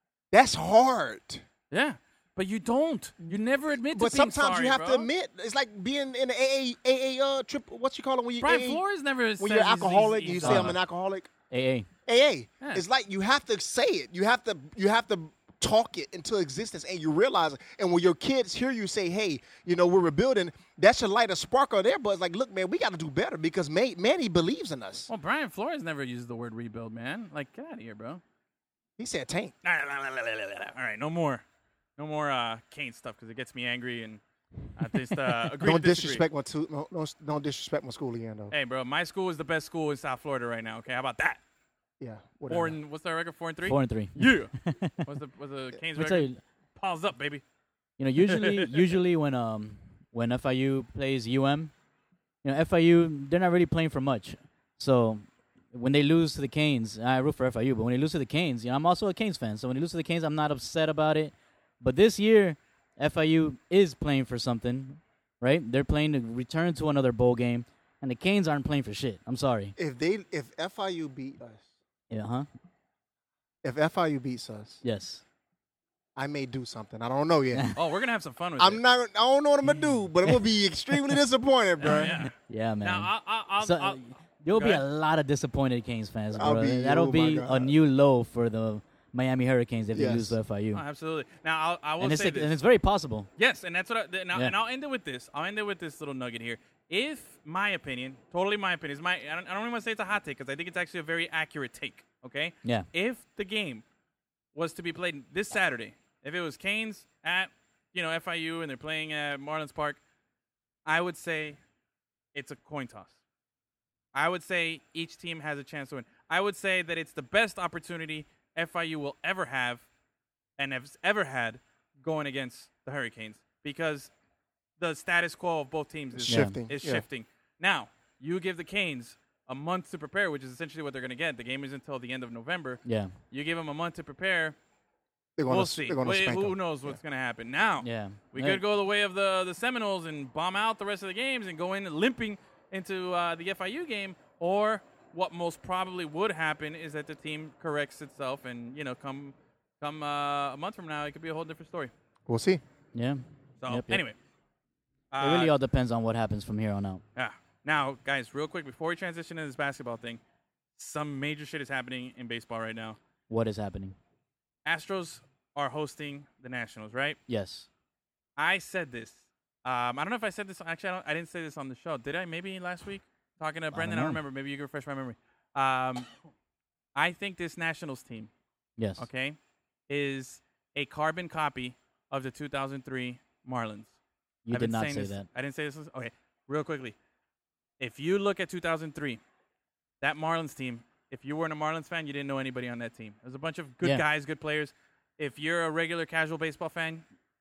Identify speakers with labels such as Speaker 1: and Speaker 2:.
Speaker 1: That's hard.
Speaker 2: yeah, but you don't. You never admit to
Speaker 1: But
Speaker 2: being
Speaker 1: sometimes
Speaker 2: sorry,
Speaker 1: you have
Speaker 2: bro.
Speaker 1: to admit. It's like being in the AA AA uh, triple. What you call it when you
Speaker 2: Brian
Speaker 1: AA
Speaker 2: Flores never
Speaker 1: when
Speaker 2: says
Speaker 1: you're
Speaker 2: he's- he's-
Speaker 1: alcoholic.
Speaker 2: he's
Speaker 1: you say I'm
Speaker 2: done.
Speaker 1: an alcoholic.
Speaker 3: AA.
Speaker 1: AA.
Speaker 2: Yeah.
Speaker 1: It's like you have to say it. You have to you have to talk it into existence and you realize it. And when your kids hear you say, hey, you know, we're rebuilding, that should light a spark on their buzz. Like, look, man, we gotta do better because May, Manny believes in us.
Speaker 2: Well, Brian Flores never used the word rebuild, man. Like, get out of here, bro.
Speaker 1: He said tank.
Speaker 2: All right, no more, no more uh, Kane stuff because it gets me angry and I just uh, agree.
Speaker 1: Don't
Speaker 2: to disagree.
Speaker 1: disrespect my two, no, no, don't disrespect my school again though.
Speaker 2: Hey, bro, my school is the best school in South Florida right now. Okay, how about that?
Speaker 1: Yeah. Whatever.
Speaker 2: Four and what's their record? Four and three.
Speaker 3: Four and three.
Speaker 2: Yeah. what's the what's the Canes
Speaker 3: Let me tell
Speaker 2: record?
Speaker 3: you,
Speaker 2: Paws up, baby.
Speaker 3: You know, usually, usually when um when FIU plays UM, you know FIU they're not really playing for much. So when they lose to the Canes, I root for FIU, but when they lose to the Canes, you know I'm also a Canes fan. So when they lose to the Canes, I'm not upset about it. But this year, FIU is playing for something, right? They're playing to return to another bowl game, and the Canes aren't playing for shit. I'm sorry.
Speaker 1: If they if FIU beat us,
Speaker 3: Yeah, huh?
Speaker 1: if FIU beats us,
Speaker 3: Yes.
Speaker 1: I may do something. I don't know yet.
Speaker 2: Oh, we're gonna have some fun with
Speaker 1: I'm
Speaker 2: it.
Speaker 1: not. I don't know what I'm gonna do, but I'm gonna be extremely disappointed, bro.
Speaker 2: Yeah.
Speaker 3: Yeah, man.
Speaker 2: Now, I'll, I'll,
Speaker 3: So, uh,
Speaker 2: I'll,
Speaker 3: there'll
Speaker 2: Go
Speaker 3: be
Speaker 2: ahead.
Speaker 3: a lot of disappointed Canes fans,
Speaker 1: I'll
Speaker 3: bro.
Speaker 1: be-
Speaker 3: That'll
Speaker 1: oh my
Speaker 3: be a
Speaker 1: God.
Speaker 3: new low for the Miami Hurricanes if they
Speaker 1: Yes.
Speaker 3: lose to FIU.
Speaker 2: oh, absolutely. Now, I'll, I will
Speaker 3: and, it's,
Speaker 2: say
Speaker 3: and
Speaker 2: this.
Speaker 3: it's very possible.
Speaker 2: yes, and that's what. I, th- now,
Speaker 3: Yeah.
Speaker 2: And I'll end it with this. I'll end it with this little nugget here. If my opinion, totally my opinion, is my. I don't, I don't even want to say it's a hot take because I think it's actually a very accurate take. Okay.
Speaker 3: Yeah.
Speaker 2: If the game was to be played this Saturday, if it was Canes at you know FIU and they're playing at Marlins Park, I would say it's a coin toss. I would say each team has a chance to win. I would say that it's the best opportunity FIU will ever have and has ever had going against the Hurricanes because the status quo of both teams is
Speaker 1: It's shifting,
Speaker 2: Is
Speaker 1: yeah.
Speaker 2: shifting. Now, you give the Canes a month to prepare, which is essentially what they're going to get. The game is until the end of November.
Speaker 3: Yeah.
Speaker 2: You give them a month to prepare.
Speaker 1: They're gonna,
Speaker 2: We'll
Speaker 1: s-
Speaker 2: see.
Speaker 1: They're gonna
Speaker 2: Wait,
Speaker 1: spank
Speaker 2: who
Speaker 1: them.
Speaker 2: knows what's going to happen? Now,
Speaker 3: Yeah.
Speaker 2: we
Speaker 3: They-
Speaker 2: could go the way of the, the Seminoles and bomb out the rest of the games and go in limping into uh, the FIU game, or what most probably would happen is that the team corrects itself and you know come come uh, a month from now it could be a whole different story.
Speaker 1: We'll see.
Speaker 3: Yeah.
Speaker 2: So
Speaker 3: Yep, yep.
Speaker 2: anyway, Uh,
Speaker 3: It really all depends on what happens from here on out.
Speaker 2: yeah. Now, guys, real quick before we transition into this basketball thing, some major shit is happening in baseball right now.
Speaker 3: What is happening?
Speaker 2: Astros are hosting the Nationals, right?
Speaker 3: Yes.
Speaker 2: I said this. Um, I don't know if I said this. Actually, I, don't, I didn't say this on the show. Did I? Maybe last week talking to Brendan. I
Speaker 3: know.
Speaker 2: don't, remember. Maybe you can refresh my memory. Um, I think this Nationals team,
Speaker 3: Yes.
Speaker 2: okay, is a carbon copy of the 2003 Marlins.
Speaker 3: You
Speaker 2: I've
Speaker 3: did
Speaker 2: been
Speaker 3: not
Speaker 2: saying
Speaker 3: say
Speaker 2: this-
Speaker 3: that.
Speaker 2: I didn't say this. Okay, real quickly. If you look at 2003, that Marlins team, if you weren't a Marlins fan, you didn't know anybody on that team. There's a bunch of good
Speaker 3: Yeah.
Speaker 2: guys, good players. If you're a regular casual baseball fan,